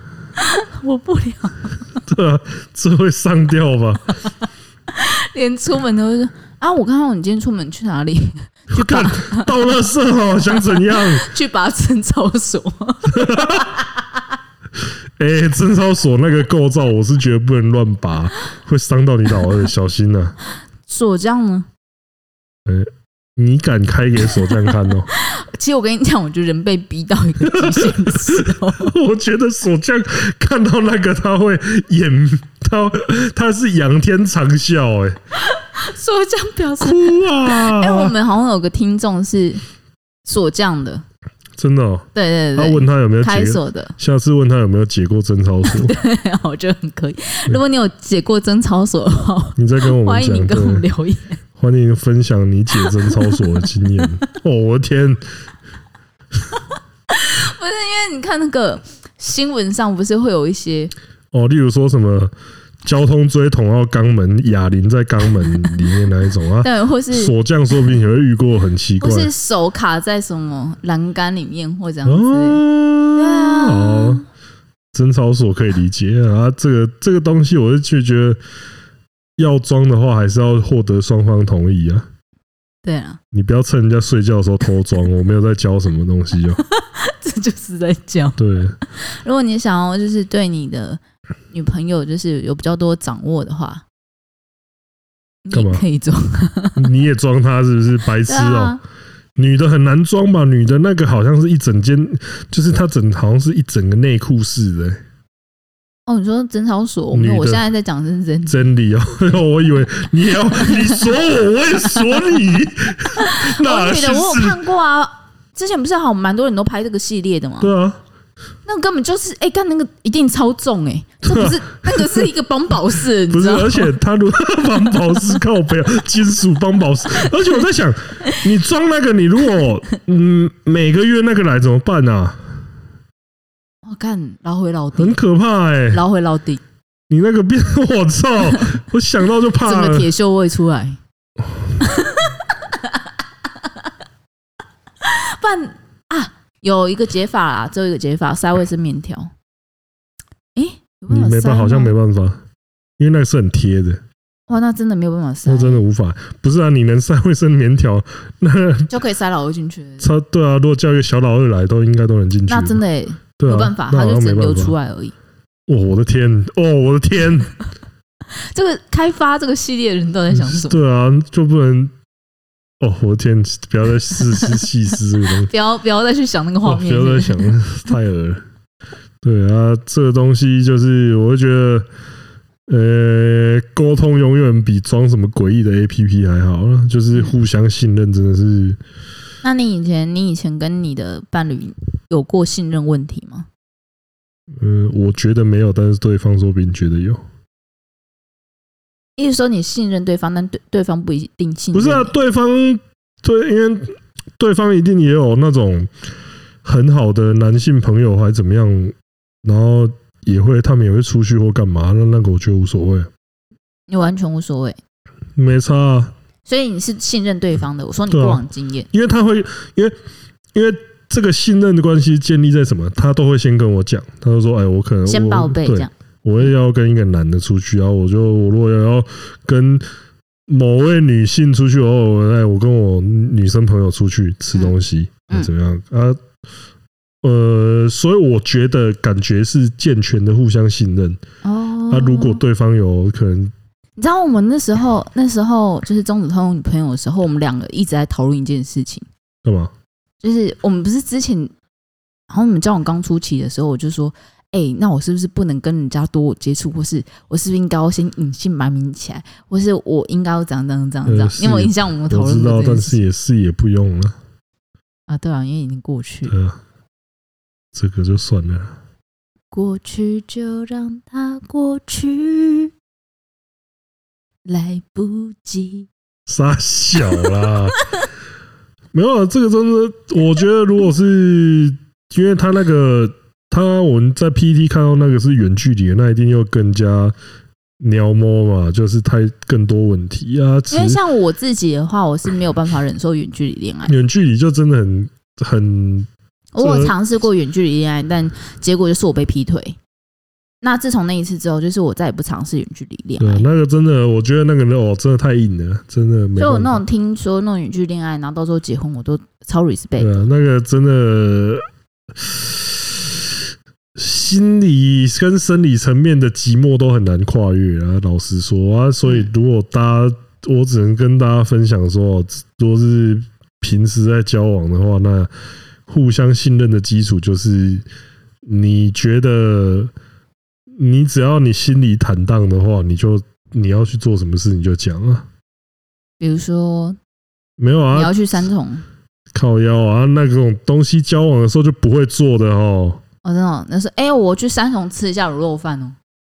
我不了，对啊，这会上吊 吧？连出门都会说啊！我看到你今天出门去哪 里？我看到了色哦，想怎样？ 去拔针操所。哎、贞操所那个构造，我是觉得不能乱拔，会伤到你老二，小心呐、啊！ 锁匠呢？你敢开给锁匠看哦？ 其实我跟你讲，我觉得人被逼到一个极限的时候，我觉得锁匠看到那个他会眼，他他是仰天长啸、哎， 锁匠表示哭：“啊！哎、我们好像有个听众是锁匠的，真的、哦，对对他对问他有没有开解，锁啊的， 下次问他有没有解过贞操所，我觉得很可以。如果你有解过贞操所的话，你再跟我们欢迎讲。你跟我对们 留言。欢迎分享你解针操所的经 验。哦，我的天，不是因为你看那个新闻上，不是会有一些，哦，例如说什么交通锥捅到肛门，哑铃在肛门里面那一种啊 对，或是锁匠说不定也会遇过很奇不怪啊是手卡在什么栏杆里面或这样子，对哦。啊好，贞操所可以理解啊，这个这个东西，我是就觉得要装的话，还是要获得双方同意啊。对啊， 你不要趁人家睡觉的时候偷装，我没有在教什么东西哦。这就是在讲。对，如果你想要就是对你的女朋友就是有比较多掌握的话，你干嘛也可以做。你也装他是不是白痴对哦、啊，女的很难装吧？女的那个好像是一整间，就是她整好像是一整个内裤式的、哦，你说贞操所，我女们的我现在在讲认真。真理哦、 我以为你也要你锁我，我也锁你，哦，那女是的我有是？看过啊，之前不是好蛮多人都拍这个系列的嘛？对啊，那根本就是哎，干、那个一定超重哎、 这不是那个是一个邦宝适，你不知是，道吗而且她如果 帮宝石靠背，啊金属帮宝石，而且我在想，你装那个，你如果嗯每个月那个来怎么办啊？我干老回老很底，可怕哎、老回老底，你那个变，我操！我想到就怕整个了。铁锈味出来。不然啊，有一个解法啦，只有一个解法，塞卫生棉条。诶、有 啊你办法没塞办，吗好像没办法，因为那个是很贴的。哇，那真的没有办法塞那，真的无法。不是啊，你能塞卫生棉条，那就可以塞老二进去了。超对啊。如果叫一个小老二来，都应该都能进去。那真的、欸对啊，有办法，那它好就像只没能流办出法。来而已。哦，我的天！哦，我的天！这个开发这个系列的人 都在想什么？对啊，就不能。哦，我的天！不要再细思细思这个东西，不要不要再去想那个哦画不面要 再是想了，太恶了。对啊，这个东西就是，我会觉得，呃，沟通永远比装什么诡异的 A P P 还好啊，就是互相信任，真的是。不是。那你以前你以前跟你的伴侣有过信任问题吗？嗯，我觉得没有，但是对方说不定觉得嗯有。意思说你信任对方，但对对方不一定信不啊任你。是啊，对方对，因为对方一定也有那种很好的男性朋友还怎么样，然后也会他们也会出去或干嘛，那那个我觉得无所谓，你完全无所谓。没差、啊，所以你是信任对方的。我说你对过啊往经验，因为他会因为因为。这个信任的关系建立在什么？他都会先跟我讲，他就说：“哎，我可能先我报备对这样。我也要跟一个男的出去，然后我就我如果要跟某位女性出去，哦，我哎，我跟我女生朋友出去吃东西，嗯那怎么样啊？呃，所以我觉得感觉是健全的互相信任。哦，那、啊如果对方有可能，你知道我们那时候，那时候就是钟子通有女朋友的时候，我们两个一直在讨论一件事情，干嘛？就是我们不是之前，然后我们交往刚初期的时候，我就说，哎、那我是不是不能跟人家多接触，或是我是不是应该要先隐姓埋名起来，或是我应该要怎样怎样怎样怎样？呃因为我印象我们讨我论知过道，这件但事是情也是也不用了，啊，对啊，因为已经过去了，对啊，这个就算了。过去就让它过去，来不 及。傻小啦， 没有啊，这个真的，我觉得如果是因为他那个他我们在 PPT 看到那个是远距离的，那一定又更加撩摸嘛，就是太更多问题啊。其因为实像我自己的话，我是没有办法忍受远距离恋爱。远距离就真的很很我有这尝试过远距离恋爱，但结果就是我被劈腿。那自从那一次之后，就是我再也不尝试远距离恋对啊爱。那个真的，我觉得那个人哦，真的太硬了，真的没所以我办那法种。听说那种远距离恋爱，然后到时候结婚，我都超 respect。对啊，那个真的。心理跟生理层面的寂寞都很难跨越啊，老实说啊，所以如果大家，我只能跟大家分享说，如果是平时在交往的话，那互相信任的基础就是，你觉得你只要你心里坦荡的话，你就你要去做什么事你就讲啊，比如说没有你啊，要去三重，靠腰啊，那种东西交往的时候就不会做的哦。我真的那是哎，我去三重吃一下卤肉饭哦。